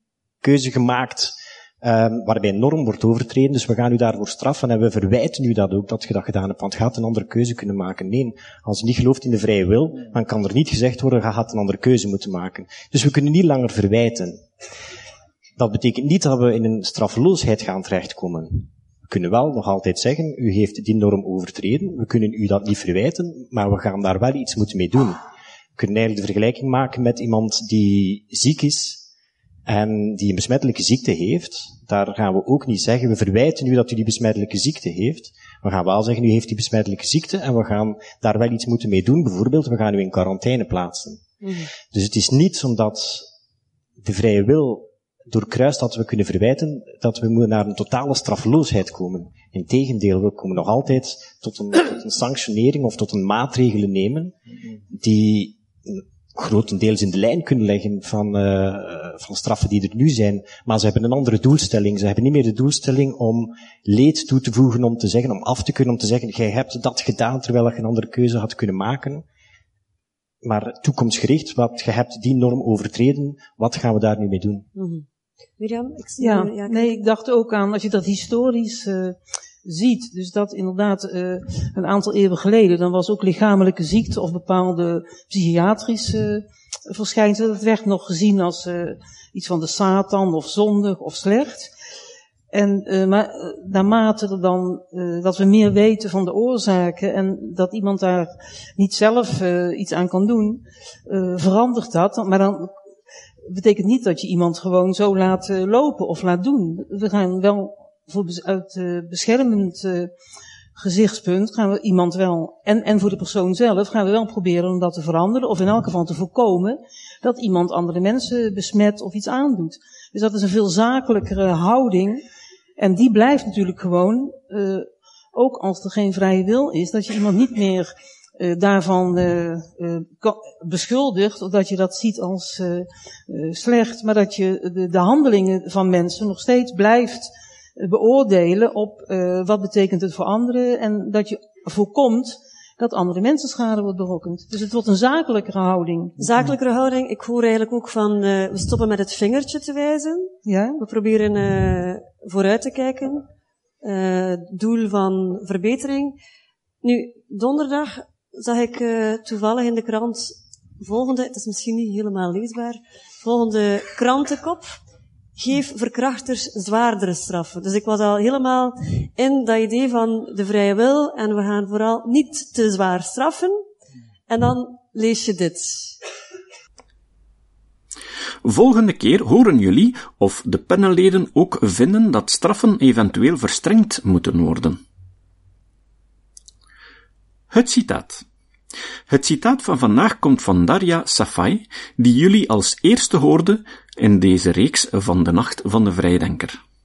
keuze gemaakt ehm, waarbij een norm wordt overtreden, dus we gaan u daarvoor straffen en we verwijten u dat ook, dat je dat gedaan hebt, want je had een andere keuze kunnen maken. Nee, als je niet gelooft in de vrije wil, dan kan er niet gezegd worden, je had een andere keuze moeten maken. Dus we kunnen niet langer verwijten. Dat betekent niet dat we in een straffeloosheid gaan terechtkomen. We kunnen wel nog altijd zeggen, u heeft die norm overtreden, we kunnen u dat niet verwijten, maar we gaan daar wel iets moeten mee doen. We kunnen eigenlijk de vergelijking maken met iemand die ziek is en die een besmettelijke ziekte heeft. Daar gaan we ook niet zeggen, we verwijten u dat u die besmettelijke ziekte heeft. We gaan wel zeggen, u heeft die besmettelijke ziekte en we gaan daar wel iets moeten mee doen. Bijvoorbeeld, we gaan u in quarantaine plaatsen. Dus het is niet omdat de vrije wil doorkruist dat we kunnen verwijten, dat we moeten naar een totale straffeloosheid komen. Integendeel, we komen nog altijd tot een, tot een sanctionering of tot een maatregelen nemen die grotendeels in de lijn kunnen leggen van, uh, van straffen die er nu zijn. Maar ze hebben een andere doelstelling. Ze hebben niet meer de doelstelling om leed toe te voegen, om te zeggen, om af te kunnen, om te zeggen, jij hebt dat gedaan terwijl je een andere keuze had kunnen maken. Maar toekomstgericht, wat je hebt die norm overtreden, wat gaan we daar nu mee doen? Mm -hmm. Mirjam, ik zie ja, je- ja, nee, ik dacht ook aan, als je dat historisch uh, ziet, dus dat inderdaad uh, een aantal eeuwen geleden, dan was ook lichamelijke ziekte of bepaalde psychiatrische uh, verschijnselen, dat werd nog gezien als uh, iets van de Satan of zondig of slecht. En maar naarmate er dan dat we meer weten van de oorzaken en dat iemand daar niet zelf iets aan kan doen, verandert dat. Maar dan betekent niet dat je iemand gewoon zo laat lopen of laat doen. We gaan wel voor uit uh, beschermend uh, gezichtspunt gaan we iemand wel, en, en voor de persoon zelf, gaan we wel proberen om dat te veranderen, of in elk geval te voorkomen dat iemand andere mensen besmet of iets aandoet. Dus dat is een veel zakelijkere houding. En die blijft natuurlijk gewoon, uh, ook als er geen vrije wil is, dat je iemand niet meer daarvan beschuldigt, of dat je dat ziet als slecht, maar dat je de, de handelingen van mensen nog steeds blijft beoordelen op uh, wat betekent het voor anderen en dat je voorkomt dat andere mensen schade wordt berokkend. Dus het wordt een zakelijkere houding. Zakelijkere houding. Ik hoor eigenlijk ook van, uh, we stoppen met het vingertje te wijzen. Ja. We proberen uh, vooruit te kijken. doel van verbetering. Nu, donderdag zag ik toevallig in de krant volgende, het is misschien niet helemaal leesbaar, volgende krantenkop geef verkrachters zwaardere straffen. Dus ik was al helemaal in dat idee van de vrije wil en we gaan vooral niet te zwaar straffen. En dan lees je dit. Volgende keer horen jullie of de panelleden ook vinden dat straffen eventueel verstrengd moeten worden. Het citaat. Het citaat van vandaag komt van Darja Safai, die jullie als eerste hoorden in deze reeks van de Nacht van de Vrijdenker.